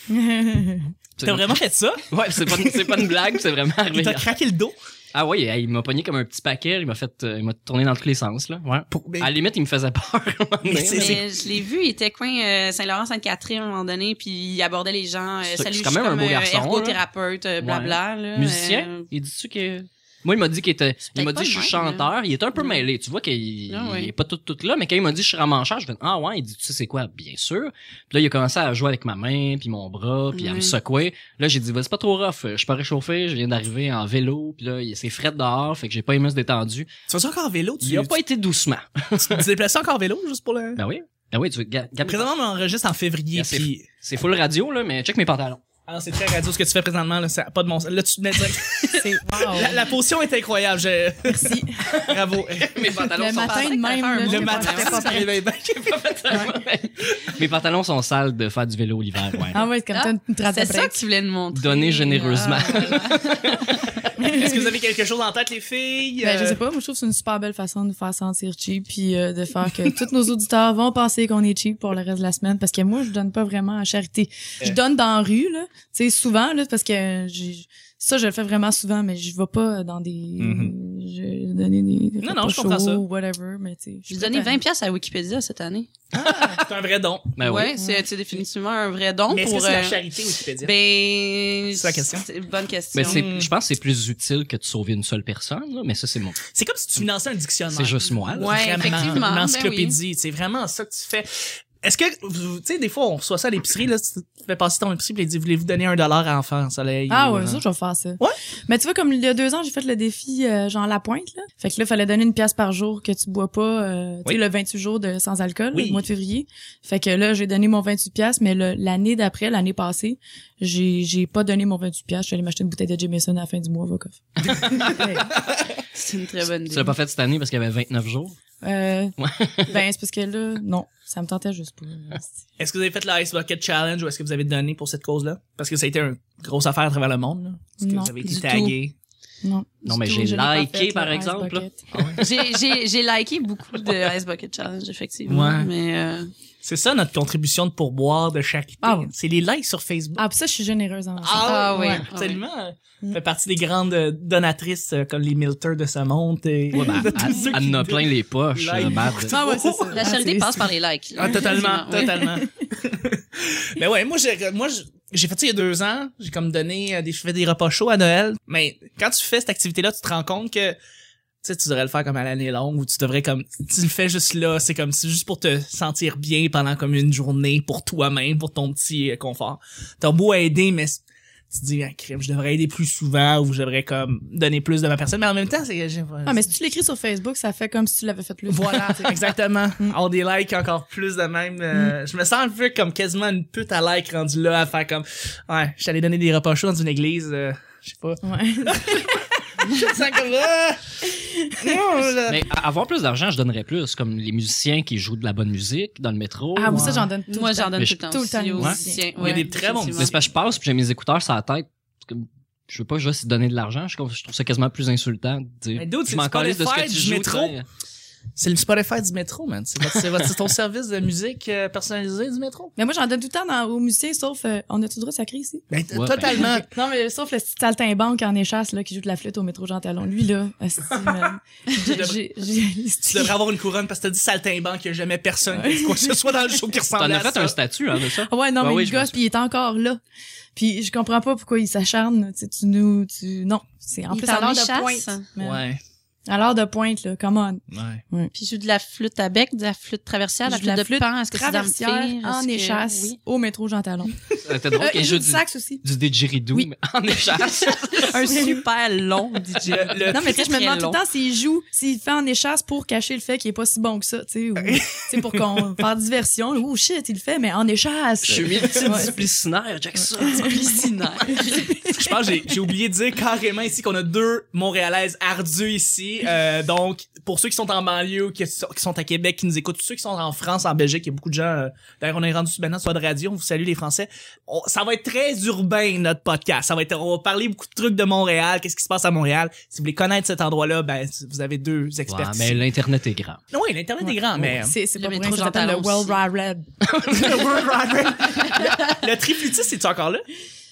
C'est- T'as vraiment fait ça Ouais, c'est pas, c'est pas une blague, c'est vraiment Il arrivé. t'a craqué le dos Ah ouais, il m'a pogné comme un petit paquet, il m'a fait, euh, il m'a tourné dans tous les sens, là. Ouais. Pour- mais- À la limite, il me faisait peur. à un moment donné, Mais c'est- là. c'est- Mais je l'ai vu, il était coin euh, Saint-Laurent-Sainte-Catherine à un moment donné, puis il abordait les gens. euh, C'est- salut, c'est je quand suis même un comme, beau euh, garçon, là. Ergothérapeute, euh, blabla. là, Musicien? euh, Il dit-tu que. Moi, il m'a dit qu'il était. Il peut-être m'a pas dit je suis le même, chanteur. Il est un peu Mm. mêlé. Tu vois qu'il Ah ouais. il est pas tout, tout là, mais quand il m'a dit je suis ramancheur, je fais Ah ouais, il dit tu sais c'est quoi? Bien sûr. Puis là, il a commencé à jouer avec ma main, puis mon bras, puis à me Ouais. secouer. Là, j'ai dit Vas-y, c'est pas trop rough, je suis pas réchauffé, je viens d'arriver en vélo, puis là, il c'est frais dehors, fait que j'ai pas aimé se détendu. Tu fais ça encore en vélo tu, Il a tu- pas été doucement. tu te déplaces encore en vélo juste pour le. Ben oui. Ben oui, tu veux. Gab- Gab- Présentement, on enregistre en février, Bien, c'est- puis. C'est full radio, là, mais check mes pantalons. Ah, c'est très radio ce que tu fais présentement, là. Ça a pas de mon sens. Là, tu te mets direct- C'est wow. la, la potion est incroyable. je- Merci. Bravo. mes pantalons Le sont matin pensait de que t'allais même. faire un là, beau Le j'étais matin, pas ça se prête. réveille bien. Mes pantalons sont sales de faire du vélo l'hiver, ouais. Ah ouais, c'est comme Ah, t'as une trace de C'est ça break. que tu voulais nous montrer. Donner généreusement. Ah, voilà. Est-ce que vous avez quelque chose en tête, les filles? Ben, je Euh, sais pas, moi je trouve que c'est une super belle façon de nous faire sentir cheap puis euh, de faire que tous nos auditeurs vont penser qu'on est cheap pour le reste de la semaine parce que moi je donne pas vraiment à charité. Je Euh. donne dans la rue là, tu sais souvent là parce que euh, j'ai- ça je le fais vraiment souvent mais je vais pas dans des Mhm. je vais donner des Non, repas non, je comprends chauds ça. ou whatever mais tu sais J'ai suis donné pas 20 pièces à Wikipédia cette année. C'est un vrai don. Ben oui. ouais, c'est c'est définitivement un vrai don Mais est-ce que pour c'est la euh, charité Wikipédia? ben C'est la question. c'est une bonne question. Mais Ben, c'est, je pense que c'est plus utile que de sauver une seule personne, là, mais ça, c'est mon. C'est comme si tu finançais un dictionnaire. C'est juste moi, là. Ouais, Vraiment, effectivement, Une ben encyclopédie. C'est vraiment ça que tu fais. Est-ce que, vous- tu sais, des fois, on reçoit ça à l'épicerie, là, tu tu fais passer ton épicerie, puis il dit, voulez-vous donner un dollar à enfant, soleil? Ah Ou, ouais, euh, ça, je vais faire ça. Ouais. Mais tu vois, comme il y a deux ans, j'ai fait le défi euh, genre la pointe, là. Fait que là, fallait donner une pièce par jour que tu bois pas, euh, tu Oui. sais, le 28 jours de sans alcool, Oui. le mois de février. Fait que là, j'ai donné mon 28 pièces, mais le- l'année d'après, l'année passée, j'ai j'ai pas donné mon 28 pièces. Je suis allée m'acheter une bouteille de Jameson à la fin du mois, Vokov. C'est une très bonne idée. Tu l'as pas fait cette année parce qu'il y avait 29 jours. euh, Ouais. ben, c'est parce que là, non, ça me tentait juste pas. Est-ce que vous avez fait le Ice Bucket Challenge ou est-ce que vous avez donné pour cette cause-là? Parce que ça a été une grosse affaire à travers le monde. là. Est-ce que Non, vous avez du été tout. tagué? Non. Non, du mais tout, j'ai je l'ai pas liké, fait, le par Ice exemple, là. Bucket. J'ai j'ai j'ai liké beaucoup de Ice Bucket Challenge effectivement, Ouais. mais euh, C'est ça notre contribution de pourboire, de charité. Ah ouais. C'est les likes sur Facebook. Ah, pis ça, je suis généreuse en Ah ouais, ah ouais. Absolument. Mm. fait partie des grandes euh, donatrices euh, comme les Milter de ce monde. Et... Ouais, ben, de tous ceux elle- elle qui- en a plein les poches, Like. euh, Bad. Ah ouais, c'est ça. la Ah, charité c'est- passe par les likes. là. Ah, totalement, Effectivement, oui. totalement. mais ouais, moi, j'ai, moi, j'ai- j'ai fait ça il y a deux ans. J'ai comme donné euh, des, je fais des repas chauds à Noël. Mais quand tu fais cette activité-là, tu te rends compte que, tu sais, tu devrais le faire comme à l'année longue ou tu devrais comme, tu le fais juste là. C'est comme, c'est juste pour te sentir bien pendant comme une journée pour toi-même, pour ton petit euh, confort. T'as beau aider, mais c- tu te dis, ah, crime, je devrais aider plus souvent ou je devrais comme donner plus de ma personne. Mais en même temps, c'est, j'ai- Ah, mais si tu l'écris sur Facebook, ça fait comme si tu l'avais fait plus. voilà, exactement. Avoir des likes encore plus de même. euh, Je me sens un peu comme quasiment une pute à like rendue là à faire comme Ouais, je suis allé donner des repas chauds dans une église. euh, je sais pas. Ouais. Je me sens comme Ah! Non, là. Mais à- avoir plus d'argent, je donnerais plus, comme les musiciens qui jouent de la bonne musique dans le métro. Ah, ouais. moi, ça, j'en donne tout. Moi le temps. j'en donne Mais tout je- le temps. tout le aussi temps. aux Ouais. musiciens, Il y a ouais, des très bons effectivement. Mais c'est parce que je passe puis j'ai mes écouteurs sur la tête. C'est comme, Je veux pas juste donner de l'argent. Je trouve je trouve ça quasiment plus insultant de dire. Mais d'autres, je c'est m'en du calisse de ce que Spotify, tu du joues. métro. t'sais. C'est le Spotify du métro, man. C'est votre- c'est votre- c'est ton service de musique euh, personnalisé du métro. Mais moi, j'en donne tout le temps dans, aux musiciens, sauf, euh, on a tout droit de sacrer ici. Ben, Ouais, totalement. Non, mais sauf le petit saltimbanque en échasse, là, qui joue de la flûte au métro Jean Talon. Lui, là, asti, man. J'ai- j'ai- j'ai- Tu devrais avoir une couronne parce que t'as dit saltimbanque, qu'il y a jamais personne, qui a dit quoi que ce soit dans le show qui ressemble T'en à as fait ça. un statut, hein, de ça. Ah Ouais, non, Ah mais oui, le je m'en gosse, puis il est encore là. Puis je comprends pas pourquoi il s'acharne. Tu, sais, tu nous, tu, non. C'est en Il plus t'en à l'heure de échasse? pointe. man. Ouais. À l'heure de pointe, là, come on. Ouais. Puis je joue de la flûte à bec, de la flûte traversière, de la Je joue de flûte la de, flûte pan. Est-ce que c'est dame Traversière, en échasse, au métro Jean Talon. C'était Euh, drôle et qu'elle joue joue du du, sax aussi. du didgeridoo Oui. mais en échasse. Un super long DJ. Le- le- Non, mais tu sais, je me très demande tout long. le temps s'il joue, s'il fait en échasse pour cacher le fait qu'il est pas si bon que ça, tu sais, ou, tu sais, pour qu'on, faire diversion. Oh shit, il le fait, mais en échasse. Je suis multidisciplinaire, Jackson. Multidisciplinaire. Je pense que j'ai- j'ai oublié de dire carrément ici qu'on a deux Montréalaises ardues ici. Euh, donc, pour ceux qui sont en banlieue, ou qui, so- qui sont à Québec, qui nous écoutent, ceux qui sont en France, en Belgique, il y a beaucoup de gens. euh, D'ailleurs, on est rendu maintenant sur de radio. On vous salue les Français. On- ça va être très urbain notre podcast. Ça va être, on va parler beaucoup de trucs de Montréal. Qu'est-ce qui se passe à Montréal Si vous voulez connaître cet endroit-là, ben vous avez deux experts. Ouais, ici. mais l'Internet est grand. Non, oui, l'internet est grand, mais C'est, c'est Le pas pour métro rien que ça s'appelle le Jean Talon World Wide Web. le World Wide Web. le, le triplutis, c'est tu encore là